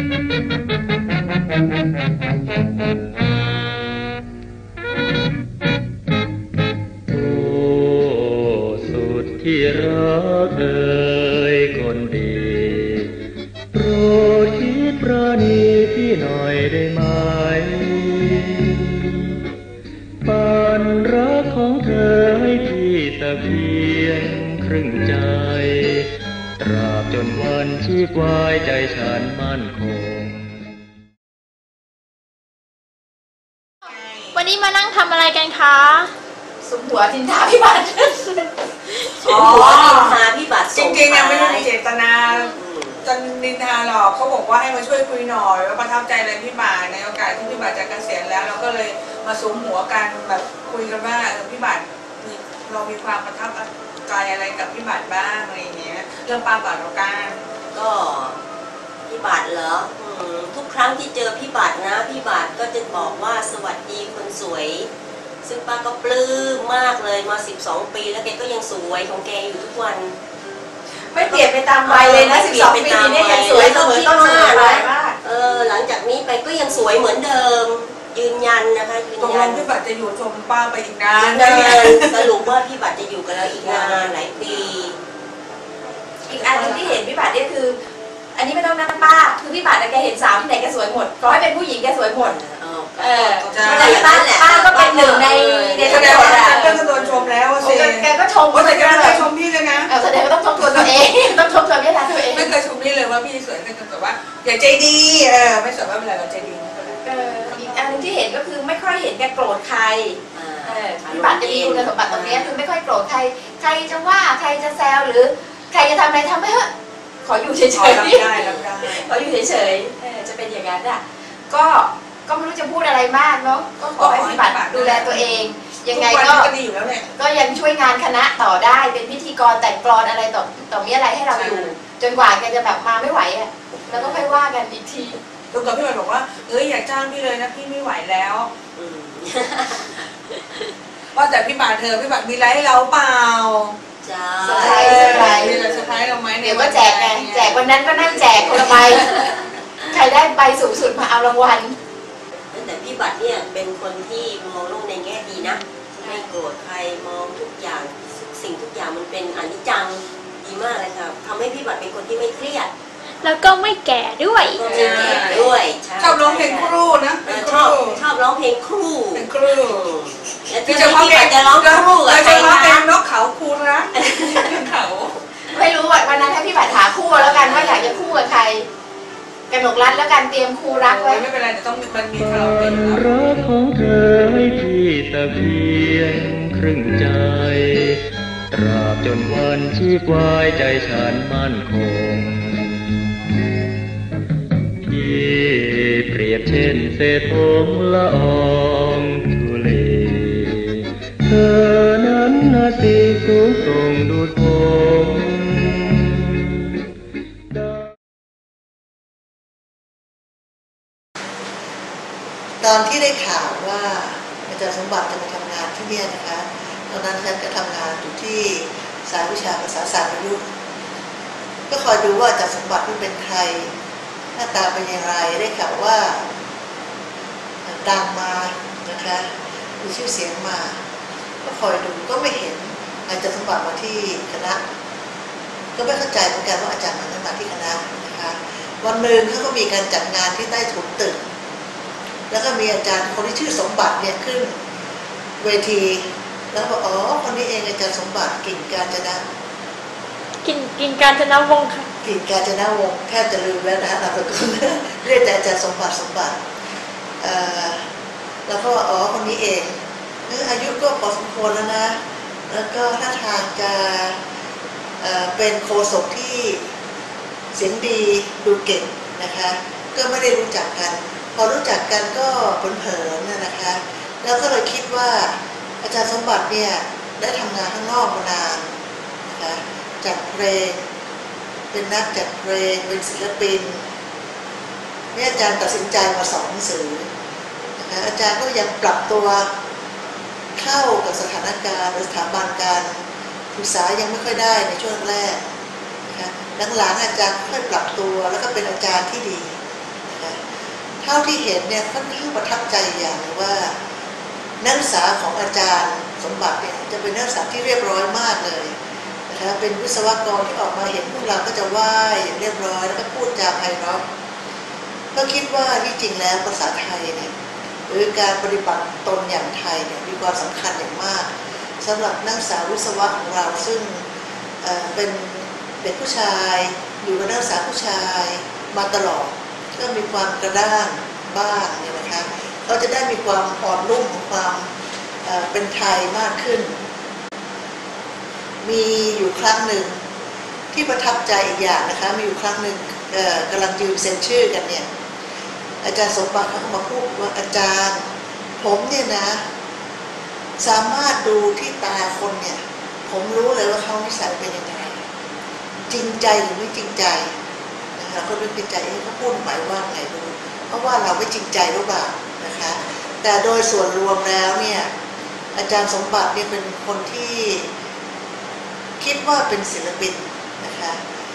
นนี้มานั่งทำอะไรกันคะ สุมหัวทินทาพิบัติอ๋อนินทาพี่บัตรจริงๆยังไม่ได้มีเจตนาจะนินทาหรอกเขาบอกว่าให้มาช่วยคุยหน่อยว่าประทับใจอะไรพี่บาทในโอกาสที่พี่บาทจะเกษียณแล้วเราก็เลยมาสวมหัวกันแบบคุยกันว่าเออพี่บาทมีเรามีความประทับใจอะไรกับพี่บาทบ้างอะไรอย่างเงี้ยเรื่องปาก่อนแล้วกันก็พี่บัตรเหรออืม ทุกครั้งที่เจอพี่บัตรนะพี่บัตรก็จะบอกว่าสวัสดีคนสวย ซึ่งป้าก็ปลื้มมากเลยมา 12 ปีแล้วแกก็ยังสวยของแกอยู่ทุกวัน ไม่เปลี่ยนไปตามวัยเลยนะ 12 ปีนี้ยังสวยเสมอต้นเสมอปลายมากเออหลังจากนี้ไปก็ยังสวยเหมือนเดิม ยืนยันนะคะยืนตกลยันงพี่บาทจะอยู่ชมป้าไปอีกนานนานสรุปว่าพี่บัตรจะอยู่กับเราอีกนานหลายปี อีกอันหนึงที่เห็นพี่บัติเนี่ยคือ อันนี้ไม่ต้องนั่งป้า คือพี่บัติแกเห็นสาวที่ไหนแกสวยหมดขอให้เป็นผู้หญิงแกสวยหมด เออเออก็ใช่ก็อย่างนั้นแหละป้าก็เป็นหนึ่งในในแสดงว่าเรื่องก็โดนชมแล้วว่าโอ้สิแกแกก็ชมว่าแต่แกไม่เคยชมพี่เลยนะ เออแสดงว่าต้องชมตัวตัวเอง ต้องชมตัวพี่รัตัวเองไม่เคยชมพี่เลยว่าพี่สวยแต่แบบว่าอย่าใจดีเออไม่สวยไม่เป็นไรเราใจดีไม่เป็นไรเอออีกอันหนึงที่เห็นก็คือไม่ค่อยเห็นแกโกรธใครอ่าเออพี่บัตรจะมีคุณสมบัติตรงเนี้ยคือไม่ค่อยโกรธใคร ใครจะว่าใครจะแซวหรือ ใครจะทำอะไรทำไปเถอะ ขออยู่เฉยขอรับๆได้รับได้เขาอยู่เฉยๆเออจะเป็นอย่างนั้นอะก็ก็ไม่รู้จะพูดอะไรมากเนาะก็ขอให้พี่บัตรดูแลตัวเอง ยังไงทุก็วันก็ดีอยู่แล้วเนี่ยก็ยังช่วยงานคณะต่อได้เป็นพิธีกรแต่งกลอนอะไรต่อต่อมีอะไรให้เราอยู่ จนกว่าแกจะแบบมาไม่ไหวอะแล้วก็ค่อยว่ากันอีกทีลุงกับพี่บอลบอกว่าเอ้ยอย่าจ้างพี่เลยนะพี่ไม่ไหวแล้วอืมว่าแต่พี่บาทเธอพี่บาทมีอะไรให้เราเปล่า จ้าเซอร์ไพรส์เซอร์ไพรส์มีอะไรเซอร์ไพรส์เราไหมในเดี๋ยวก็แจกไงแจกวันนั้นก็นั่งแจกคนละใบใครได้ใบสูงสุดมาเอารางวัลแต่พี่บัตรเนี่ยเป็นคนที่มองโลกในแง่ดีนะ ไม่โกรธใครมองทุกอย่างสิ่งทุกอย่างมันเป็นอนิจจังดีมากเลยค่ะทำให้พี่บัตรเป็นคนที่ไม่เครียดแล้วก็ไม่แก่ด้วยก็ไม่แก่ด้วยใชอบร้องเพลงครูนะเอเป็นอคชอบรูชอบร้องเพลงครูเป็นครู แล้วคือที่เฉพาะพี่เพลบังตรจะร้องครูกับโดยใคเฉรพาะเพลนะงนกเขาครูรักเขาไม่รู้ว่าวันนั้นให้พี่บัตรหาคู่แล้วกันว่าอยากจะคู่กับใครกนกรัฐแล้วกันเตรียมคู่รักไว้ไม่เป็นไรแต่ต้องมันมีปัคาราโอเกะนอยู่แล้วรักของเธอให้พี่แต่เพียงครึ่งใจ ตราบจนวันชีพวายใจฉันมั่นคงพี่เปรียบเช่นเศษผงละอองทุเลเธอนั้นนาสีสูงส่งดูดผมตอนที่ได้ข่าวว่าอาจารย์สมบัติจะมาทำงานที่นี่นะคะ ตอนนั้นฉันก็ทำงานอยู่ที่สายวิชาภาษาศาสตร์ประยุกต์ก็คอยดูว่าอาจารย์สมบัติเป็นใครหน้าตาเป็นอย่างไรได้ข่าวว่าดังมานะคะมีชื่อเสียงมา คอยดูก็ไม่เห็นอาจารย์สมบัติมาที่คณะ ก็ไม่เข้าใจเหมือนกันว่าอาจารย์มันมาที่คณะนะคะวันหนึ่งเขาก็มีการจัดงานที่ใต้ถุนตึก แล้วก็มีอาจารย์คนที่ชื่อสมบัติเนี่ยขึ้นเวที แล้วบอกอ๋อคนนี้เองอาจารย์สมบัติกิ่งการจนะกินกินการชนะวงศ์ค่ะกิ่งการจนะวงศ์แทบจะลืมแล้วนะฮะนามสกุลเรียกแต่อาจารย์สมบัติสมบัติเอ่อแล้วก็อ๋อคนนี้เอง เอออายุก็พอสมควรแล้วนะ แล้วก็ท่าทางจะเป็นโคศกที่เสียงดีดูเก่งนะคะ ก็ไม่ได้รู้จักกัน พอรู้จักกันก็เผินๆนะนะคะ แล้วก็เลยคิดว่าอาจารย์สมบัติเนี่ยได้ทำงานข้างนอกมานานนะคะจัดเพลงเป็นนักจัดเพลงเป็นศิลปินนี่อาจารย์ตัดสินใจมาสอนหนังสือนะคะอาจารย์ก็ยังปรับตัว เข้ากับสถานการณ์สถาบันการศึกษายังไม่ค่อยได้ในช่วงแรกนะคะหลังๆอาจารย์ค่อยปรับตัวแล้วก็เป็นอาจารย์ที่ดีนะคะเท่าที่เห็นเนี่ยค่อนข้างประทับใจอย่างหนึ่งว่านักศึกษาของอาจารย์สมบัติเนี่ยจะเป็นนักศึกษาที่เรียบร้อยมากเลยนะคะเป็นวิศวกรที่ออกมาเห็นพวกเราก็จะไหว้อย่างเรียบร้อยแล้วก็พูดจาไพเราะก็คิดว่าที่จริงแล้วภาษาไทยเนี่ย หรือการปฏิบัติตนอย่างไทยเนี่ยมีความสำคัญอย่างมากสำหรับนักศึกษาวิศวะของเราซึ่งเเป็นเด็กผู้ชายอยู่กับนักศึกษาผู้ชายมาตลอดก็มีความกระด้างบ้างเนี่ยนะคะเขาจะได้มีความอ่อนนุ่มของความเเป็นไทยมากขึ้น มีอยู่ครั้งหนึ่งที่ประทับใจอีกอย่างนะคะ มีอยู่ครั้งหนึ่งกำลังยืนเซ็นชื่อกันเนี่ย อาจารย์สมบัติเขาก็มาพูดว่าอาจารย์ ผมเนี่ยนะ สามารถดูที่ตาคนเนี่ย ผมรู้เลยว่าเขานิสัยเป็นยังไงจริงใจหรือไม่จริงใจนะคะก็นึกในใจเอ๊ะเขาพูดหมายว่าไงรู้เพราะว่าเราไม่จริงใจหรือเปล่านะคะ แต่โดยส่วนรวมแล้วเนี่ยอาจารย์สมบัติเนี่ยเป็นคนที่คิดว่าเป็นศิลปินนะคะ